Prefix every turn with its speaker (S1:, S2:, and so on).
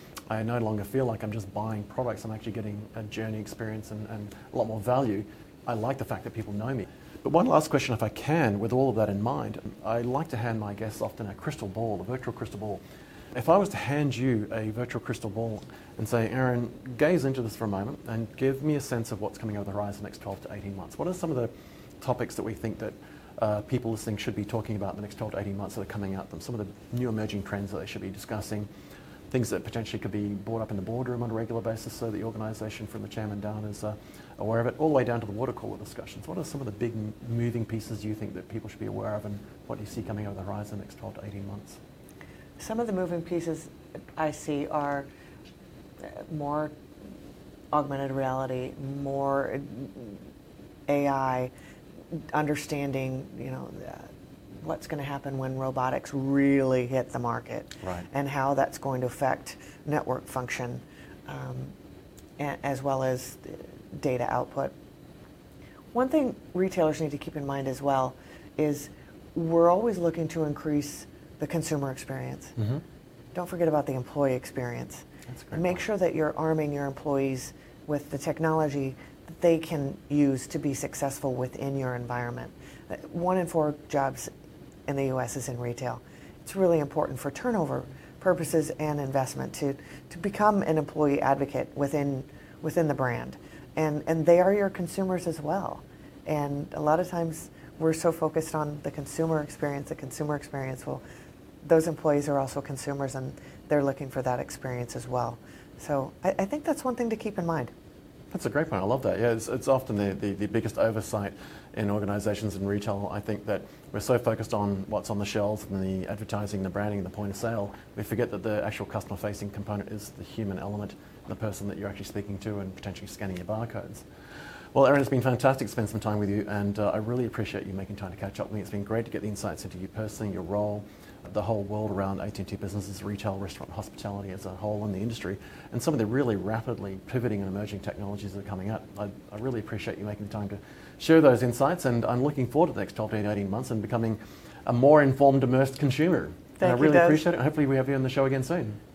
S1: I no longer feel like I'm just buying products. I'm actually getting a journey experience and, and a lot more value. I like the fact that people know me. But one last question, if I can, with all of that in mind, I like to hand my guests often a crystal ball, a virtual crystal ball. If I was to hand you a virtual crystal ball and say, Erin, gaze into this for a moment and give me a sense of what's coming over the horizon the next 12 to 18 months. What are some of the topics that we think that uh, people listening should be talking about in the next 12 to 18 months that are coming out them, some of the new emerging trends that they should be discussing, things that potentially could be brought up in the boardroom on a regular basis so the organisation from the chairman down is uh, aware of it, all the way down to the water cooler discussions. What are some of the big moving pieces you think that people should be aware of and what do you see coming over the horizon in the next 12 to 18 months?
S2: Some of the moving pieces I see are uh, more augmented reality, more AI, understanding, you know, uh, what's going to happen when robotics really hit the market,
S1: right.
S2: and how that's going to affect network function, um, as well as data output. One thing retailers need to keep in mind as well is we're always looking to increase the consumer experience. Mm-hmm. Don't forget about the employee experience. Make point. sure that you're arming your employees with the technology that they can use to be successful within your environment. Uh, one in four jobs in the U.S. is in retail. It's really important for turnover purposes and investment to, to become an employee advocate within, within the brand. And, and they are your consumers as well. And a lot of times we're so focused on the consumer experience, the consumer experience. Well, those employees are also consumers and they're looking for that experience as well. So I, I think that's one thing to keep in mind.
S1: That's a great point. I love that. Yeah, it's, it's often the, the, the, biggest oversight in organizations in retail. I think that we're so focused on what's on the shelves and the advertising, the branding, the point of sale, we forget that the actual customer facing component is the human element, the person that you're actually speaking to and potentially scanning your barcodes. Well, Erin, it's been fantastic to spend some time with you, and uh, I really appreciate you making time to catch up with me. It's been great to get the insights into you personally, your role, the whole world around AT&T businesses, retail, restaurant, hospitality as a whole in the industry, and some of the really rapidly pivoting and emerging technologies that are coming up. I, I really appreciate you making the time to share those insights, and I'm looking forward to the next 12 to 18 months and becoming a more informed, immersed consumer.
S2: Thank
S1: and I really
S2: you,
S1: appreciate it. Hopefully we have you on the show again soon.